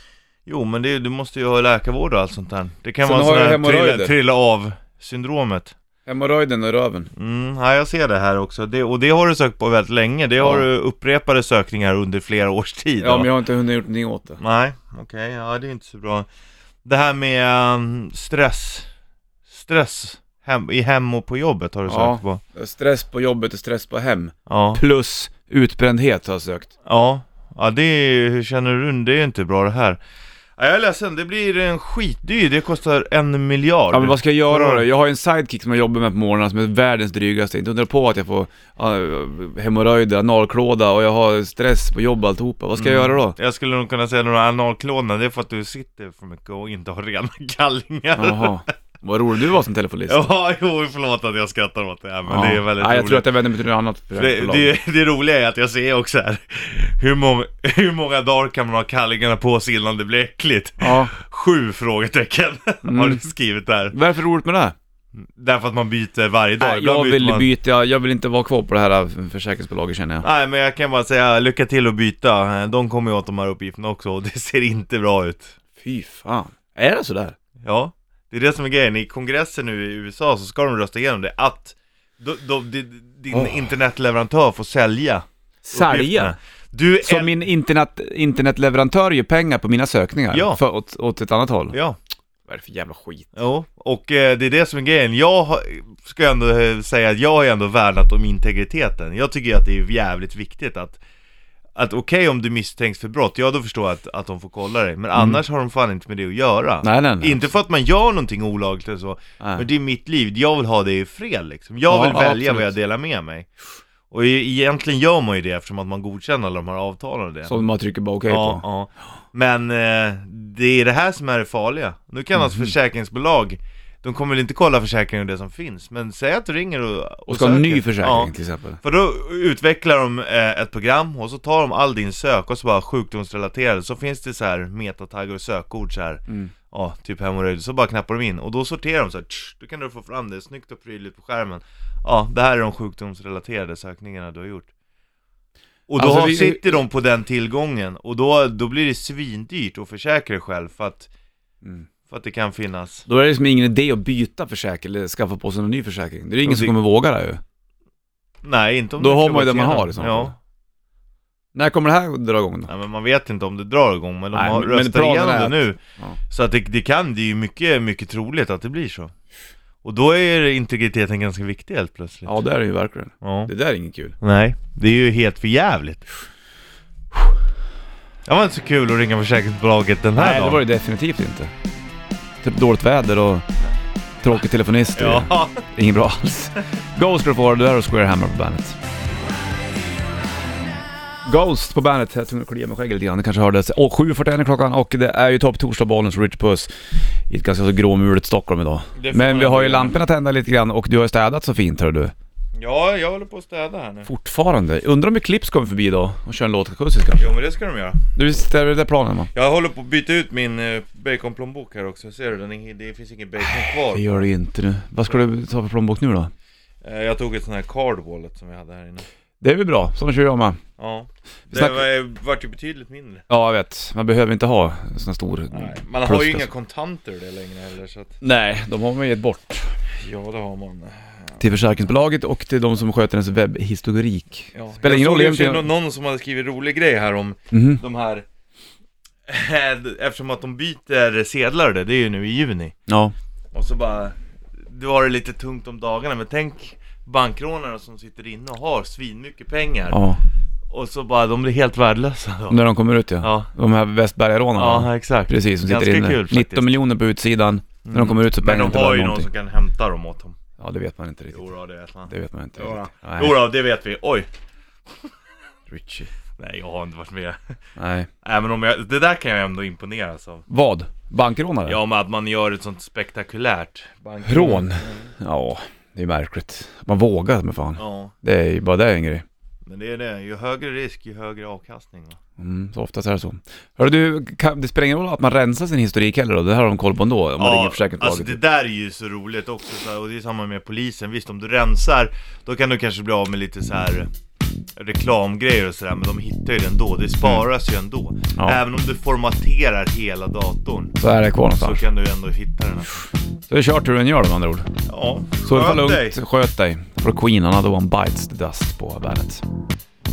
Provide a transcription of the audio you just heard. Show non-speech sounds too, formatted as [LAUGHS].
Jo men det, du måste ju ha läkarvård och allt sånt där. Det kan Sen vara har jag sån här hemorrojder. trilla, trilla av syndromet. Hemorrojden och röven. Mm, ja, jag ser det här också. Det, och det har du sökt på väldigt länge. Det har Ja. du upprepade sökningar under flera års tid. Ja, då. men jag har inte hunnit gjort någonting åt det. Nej, okej. Ja, det är inte så bra. Det här med ehm, stress. Stress hem, i hem och på jobbet har du Ja. sökt på. Stress på jobbet och stress på hem. Ja. [LAUGHS] Plus utbrändhet har jag sökt. Ja. Ja, det är, hur känner du? Det är inte bra det här. Ja, jag är ledsen, det blir en skitdyr. Det kostar en miljard. Mm. Ja men vad ska jag göra Vadå? då? Jag har ju en sidekick som jag jobbar med på morgnarna som är världens drygaste. Inte undra på att jag får uh, hemorrojder, analklåda och jag har stress på jobb och alltihopa. Vad ska jag göra då? Jag skulle nog kunna säga några analklådorna, det är för att du sitter för mycket och inte har rena [LAUGHS] kallingar Jaha. Vad rolig du var som telefonist. Ja, jo förlåt att jag skrattar åt det här men det är väldigt Nej, jag roligt tror att jag vänder mig till något annat för det, det, det roliga är att jag ser också här hur, mång, hur många dagar kan man ha kallingarna på sig innan det blir äckligt? Ja. Mm. Sju frågetecken [LAUGHS] har du skrivit där Varför är det roligt med det? Därför att man byter varje dag Nej, Ibland jag byter vill man... byta, jag vill inte vara kvar på det här eh, försäkringsbolaget känner jag. Nej men jag kan bara säga lycka till att byta De kommer ju åt de här uppgifterna också och det ser inte bra ut Fy fan. Är det sådär? Ja, det är det som är grejen. I kongressen nu i USA så ska de rösta igenom det att då, då, di- din Åh. internetleverantör får sälja Sälja? uppgifterna. Du är... Så min internet, internetleverantör gör pengar på mina sökningar? Ja. För, åt, åt ett annat håll? Ja, Vad är det för jävla skit? jo. och eh, det är det som är grejen. Jag har, ska ändå eh, säga att jag har ändå värnat om integriteten. Jag tycker att det är jävligt viktigt att att okej om du misstänks för brott, ja då förstår jag att, att de får kolla dig. Men annars har de fan inte med det att göra. Mm. Nej, nej, nej. Inte för att man gör någonting olagligt eller så, Nej. men det är mitt liv, jag vill ha det i fred liksom. Jag Ja, vill välja absolut. vad jag delar med mig. Och e- egentligen gör man ju det eftersom att man godkänner alla de här avtalen och det. Som man trycker bara okej ja, på? ja. Men eh, det är det här som är det farliga. Nu kan Mhm. alltså försäkringsbolag, de kommer väl inte kolla försäkringen och det som finns, men säg att du ringer och Och ska ha en ny söker. försäkring Ja. till exempel? För då utvecklar de eh, ett program och så tar de all din sök och så bara sjukdomsrelaterade så finns det så här metataggar och sökord så här. Mm. Ja, typ hemorrojd. Så bara knappar de in och då sorterar de så här. Tsch, då kan du få fram det snyggt och prydligt på skärmen. Ja, det här är de sjukdomsrelaterade sökningarna du har gjort. Och då Alltså, har- vi- sitter de på den tillgången och då, då blir det svindyrt att försäkra dig själv för att, Mm. för att det kan finnas. Då är det liksom ingen idé att byta försäkring eller skaffa på sig någon ny försäkring. Det är ingen Och som det- kommer våga det här ju. Nej, inte om Då det har ska man ju gå det man igenom. har i så fall. Ja. När kommer det här dra igång då? Nej men man vet inte om det drar igång men de Nej, har men röstat planen igenom är det att- nu Ja. Så att det, det kan, det är ju mycket, mycket troligt att det blir så Och då är integriteten ganska viktig helt plötsligt Ja, det är det ju verkligen. Ja. Det där är inget kul. Nej, det är ju helt för jävligt Det var inte så kul att ringa försäkringsbolaget den här Nej, det dagen var det definitivt inte. Typ dåligt väder och tråkig telefonist. och- Ja, Inget bra alls. Ghost Report, det här är Square Hammer på bandet. Ghost på bandet. Jag tvungen att klia mig i skägget lite grann, det kanske hördes. Och 7.41 är klockan och det är ju topp torsdagbollen som Richard Puss i ett ganska så gråmulet Stockholm idag. Det får Men man vi har ju göra. lamporna tända lite grann och du har ju städat så fint hör du. Ja, jag håller på att städa här nu. Fortfarande. Undrar om Eclipse kommer förbi idag och kör en låt akustiskt kanske. Jo men det ska de göra. Du visst är det där planen va? Jag håller på att byta ut min eh, baconplånbok här också, ser du? Den är, det finns ingen bacon kvar. Det gör det inte nu. Vad ska du ta för plånbok nu då? Eh, Jag tog ett sån här card wallet som vi hade här inne. Det är väl bra, sådana kör jag med. Ja. Det snack- var, vart ju betydligt mindre. Ja jag vet, man behöver inte ha en sån här stor... Nej, man har Plus, ju inga alltså. kontanter det längre heller så att... Nej, de har man gett bort. Ja det har man. Till försäkringsbolaget och till de som sköter ens webbhistorik. Ja. Spelar ingen jag roll såg i och för sig egentligen. någon som hade skrivit rolig grej här om Mhm. de här [LAUGHS] Eftersom att de byter sedlar och det, det är ju nu i juni Ja. Och så bara Det var det lite tungt om dagarna men tänk Bankrånarna som sitter inne och har svinmycket pengar ja. Och så bara, de blir helt värdelösa då När de kommer ut ja. Ja, De här Västbergarånarna. ja exakt Precis, som sitter Ganska inne. kul 19 faktiskt. Mm. miljoner på utsidan. När de kommer ut så Men pengarna de inte har värda ju någon någonting. som kan hämta dem åt dem Ja det vet man inte riktigt. Jodå det vet man Det vet man inte Jodå. riktigt. Nej. Jodå det vet vi, oj Richie. Nej jag har inte varit med Nej. Nej men om jag, det där kan jag ändå imponeras av Vad? Bankrånare? Ja men att man gör ett sånt spektakulärt bankrån Rån? Ja, det är märkligt. Man vågar men fan. Ja Det är ju bara det en grej. Men det är det, ju högre risk ju högre avkastning va? Mm, så oftast är det så. Hörru du, kan, det spelar ingen roll att man rensar sin historik heller då? Det här har de koll på ändå om man ringer försäkringsbolaget. alltså det där är ju så roligt också så här, och det är samma med polisen. Visst om du rensar, då kan du kanske bli av med lite så här eh, reklamgrejer och sådär men de hittar ju det ändå, det sparas ju ändå. Ja. Även om du formaterar hela datorn Så är det kvar så någonstans. kan du ändå hitta den. här. Så det är kört hur den gör med andra ord. Ja, Så det var sköt lugnt, dig. sköt dig. För Queen, another one bites the dust på bandet.